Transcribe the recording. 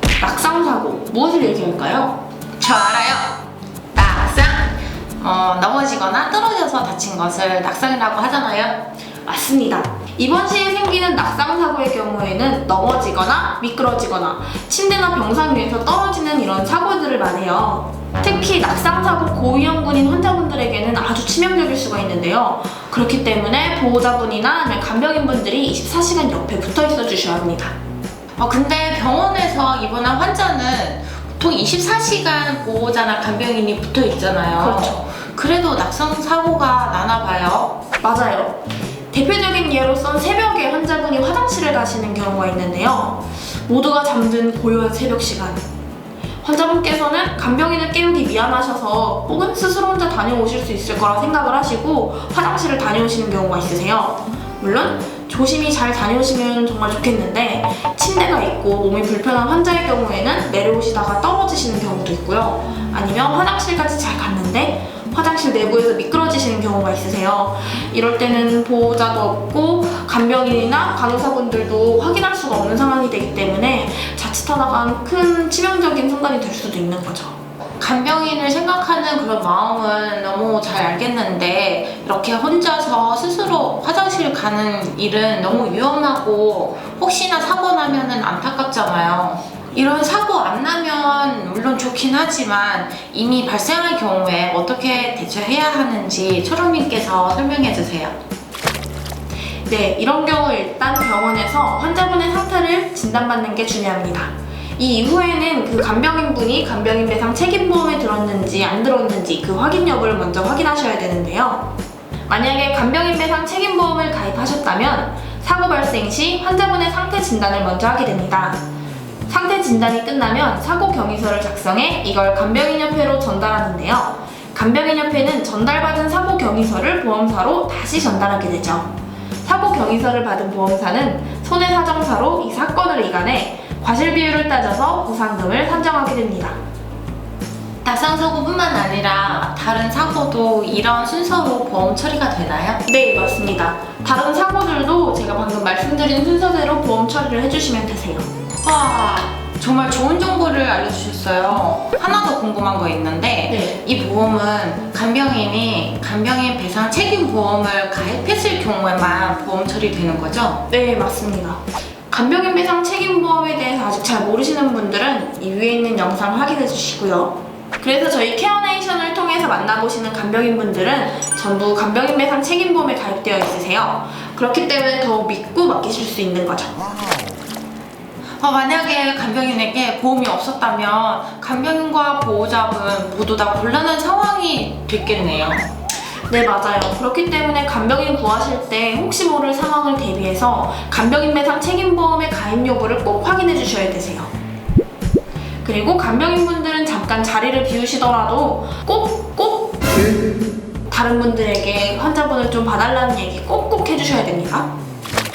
낙상 사고 무엇을 얘기할까요? 저 알아요. 낙상. 어, 넘어지거나 떨어져서 다친 것을 낙상이라고 하잖아요. 맞습니다. 이번 시에 생기는 낙상 사고의 경우에는 넘어지거나 미끄러지거나 침대나 병상 위에서 떨어지는 이런 사고들을 말해요. 특히 낙상 사고 고위험군인 환자분들에게는 아주 치명적일 수가 있는데요. 그렇기 때문에 보호자분이나 아니면 간병인 분들이 24시간 옆에 붙어 있어 주셔야 합니다. 어, 근데 병원에서 입원한 환자는 보통 24시간 보호자나 간병인이 붙어 있잖아요. 그렇죠. 그래도 낙상 사고가 나나 봐요. 맞아요. 대표적인 예로선 새벽에 환자분이 화장실을 가시는 경우가 있는데요. 모두가 잠든 고요한 새벽 시간. 환자분께서는 간병인을 깨우기 미안하셔서 혹은 스스로 혼자 다녀오실 수 있을 거라 생각을 하시고 화장실을 다녀오시는 경우가 있으세요. 물론 조심히 잘 다녀오시면 정말 좋겠는데 침대가 있고 몸이 불편한 환자의 경우에는 내려오시다가 떨어지시는 경우도 있고요. 아니면 화장실까지 잘 갔는데 화장실 내부에서 미끄러지시는 경우가 있으세요. 이럴 때는 보호자도 없고 간병인이나 간호사분들도 확인할 수가 없는 상황이 되기 때문에 자칫하다가 큰 치명적인 순간이 될 수도 있는 거죠. 간병인을 생각하는 그런 마음은 너무 잘 알겠는데 이렇게 혼자서 스스로 화장실 가는 일은 너무 위험하고 혹시나 사고 나면은 안타깝잖아요. 이런 사고 안 나면 물론 좋긴 하지만 이미 발생할 경우에 어떻게 대처해야 하는지 초롬님께서 설명해 주세요. 네, 이런 경우 일단 병원에서 환자분의 상태를 진단받는 게 중요합니다. 이 이후에는 그 간병인분이 간병인 배상 책임보험에 들었는지 안 들었는지 그 확인 여부를 먼저 확인하셔야 되는데요. 만약에 간병인 배상 책임보험을 가입하셨다면 사고 발생 시 환자분의 상태 진단을 먼저 하게 됩니다. 상태 진단이 끝나면 사고 경위서를 작성해 이걸 간병인협회로 전달하는데요. 간병인협회는 전달받은 사고 경위서를 보험사로 다시 전달하게 되죠. 사고 경위서를 받은 보험사는 손해사정사로 이 사건을 이간해 과실 비율을 따져서 보상금을 산정하게 됩니다. 낙상 사고뿐만 아니라 다른 사고도 이런 순서로 보험 처리가 되나요? 네, 맞습니다. 다른 사고들도 제가 방금 말씀드린 순서대로 보험 처리를 해주시면 되세요. 와 정말 좋은 정보를 알려주셨어요. 하나 더 궁금한 거 있는데 네. 이 보험은 간병인이 간병인 배상 책임 보험을 가입했을 경우에만 보험 처리되는 거죠? 네, 맞습니다. 간병인 배상 책임보험에 대해서 아직 잘 모르시는 분들은 이 위에 있는 영상 확인해 주시고요. 그래서 저희 케어네이션을 통해서 만나보시는 간병인 분들은 전부 간병인 배상 책임보험에 가입되어 있으세요. 그렇기 때문에 더욱 믿고 맡기실 수 있는 거죠. 어, 만약에 간병인에게 보험이 없었다면 간병인과 보호자분 모두 다 곤란한 상황이 됐겠네요. 네, 맞아요. 그렇기 때문에 간병인 구하실 때 혹시 모를 상황을 대비해서 간병인 배상 책임보험의 가입 여부를 꼭 확인해 주셔야 되세요. 그리고 간병인 분들은 잠깐 자리를 비우시더라도 꼭, 꼭 다른 분들에게 환자분을 좀 봐달라는 얘기 꼭꼭 해주셔야 됩니다.